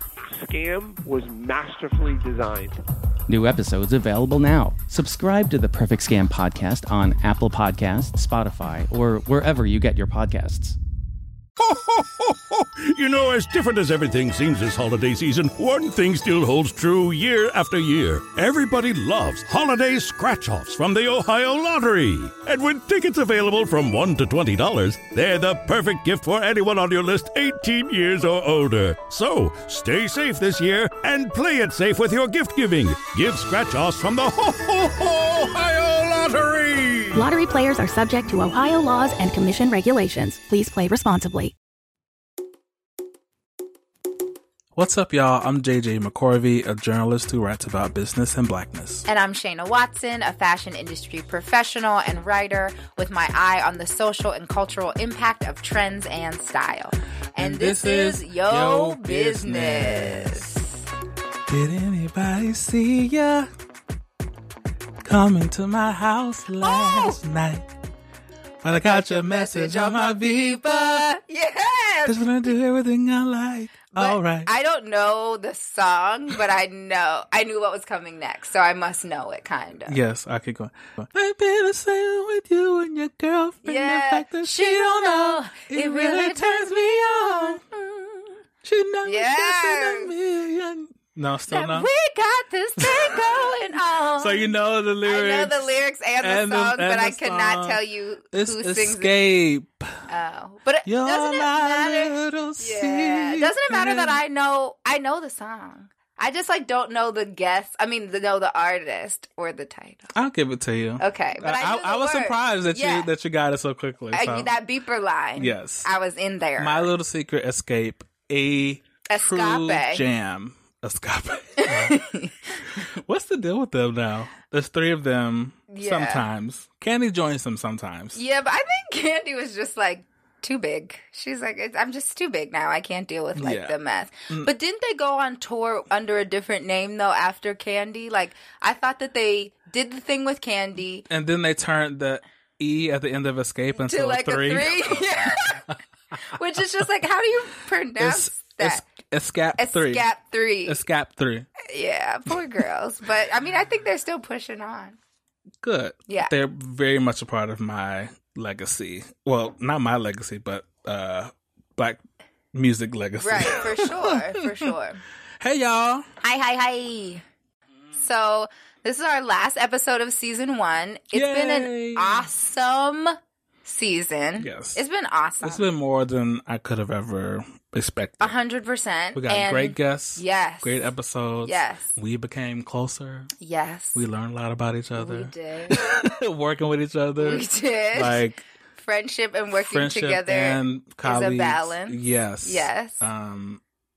Scam was masterfully designed. New episodes available now. Subscribe to the Perfect Scam podcast on Apple Podcasts, Spotify, or wherever you get your podcasts. you know, as different as everything seems this holiday season, one thing still holds true year after year. Everybody loves holiday scratch offs from the Ohio Lottery. And with tickets available from $1 to $20, they're the perfect gift for anyone on your list 18 years or older. So stay safe this year and play it safe with your gift giving. Give scratch offs from the Ohio Lottery. Lottery players are subject to Ohio laws and commission regulations. Please play responsibly. What's up, y'all? I'm JJ McCorvey, a journalist who writes about business and blackness. And I'm Shayna Watson, a fashion industry professional and writer with my eye on the social and cultural impact of trends and style. And, and this, this, is Yo, Yo business. business. Did anybody see ya coming to my house oh! last oh! night? But I got your message on my Viva. Yes. Just wanna do everything I like. But All right. I don't know the song, but I know I knew what was coming next, so I must know it kind of. Yes, I could go. I've been the same with you and your girlfriend. Yeah, the fact that she, she don't know, it, really, turns me on. She never yeah. a million. No, still no. We got this thing going on. so you know the lyrics. I know the lyrics and, and the song, the, and but I could song. not tell you it's who sings Xscape. It. Oh, but it, You're doesn't it matter? Yeah, doesn't it matter that I know I know the song? I just like don't know the guest. I mean, the, know the artist or the title. I'll give it to you. Okay, but I, I, I was word. surprised that yeah. you that you got it so quickly. So. I, that beeper line. Yes, I was in there. My little secret escape, a Xscape. true jam. Xscape. What's the deal with them now? There's three of them Yeah. sometimes. Kandi joins them sometimes. yeah, but I think Kandi was just like too big. She's like, I'm just too big now. I can't deal with like Yeah. the mess. Mm. But didn't they go on tour under a different name though after Kandi? Like I thought that they did the thing with Kandi And then they turned the E at the end of Xscape into like a three. a three, Yeah. which is just like, how do you pronounce that? es- escape three. Xscape three. Xscape three. yeah, poor girls. But I mean, I think they're still pushing on. Good. Yeah. They're very much a part of my legacy. Well, not my legacy, but uh black music legacy. Right, for sure, for sure. Hey y'all. Hi, hi, hi. So this is our last episode of season one. It's been an awesome season. Yes. It's been awesome. It's been more than I could have ever expected. a hundred percent. We got And great guests. Yes. Great episodes. Yes. We became closer. Yes. We learned a lot about each other. We did. Working with each other. We did. Like Friendship and working friendship together. and colleagues. balance. Yes. Yes. Um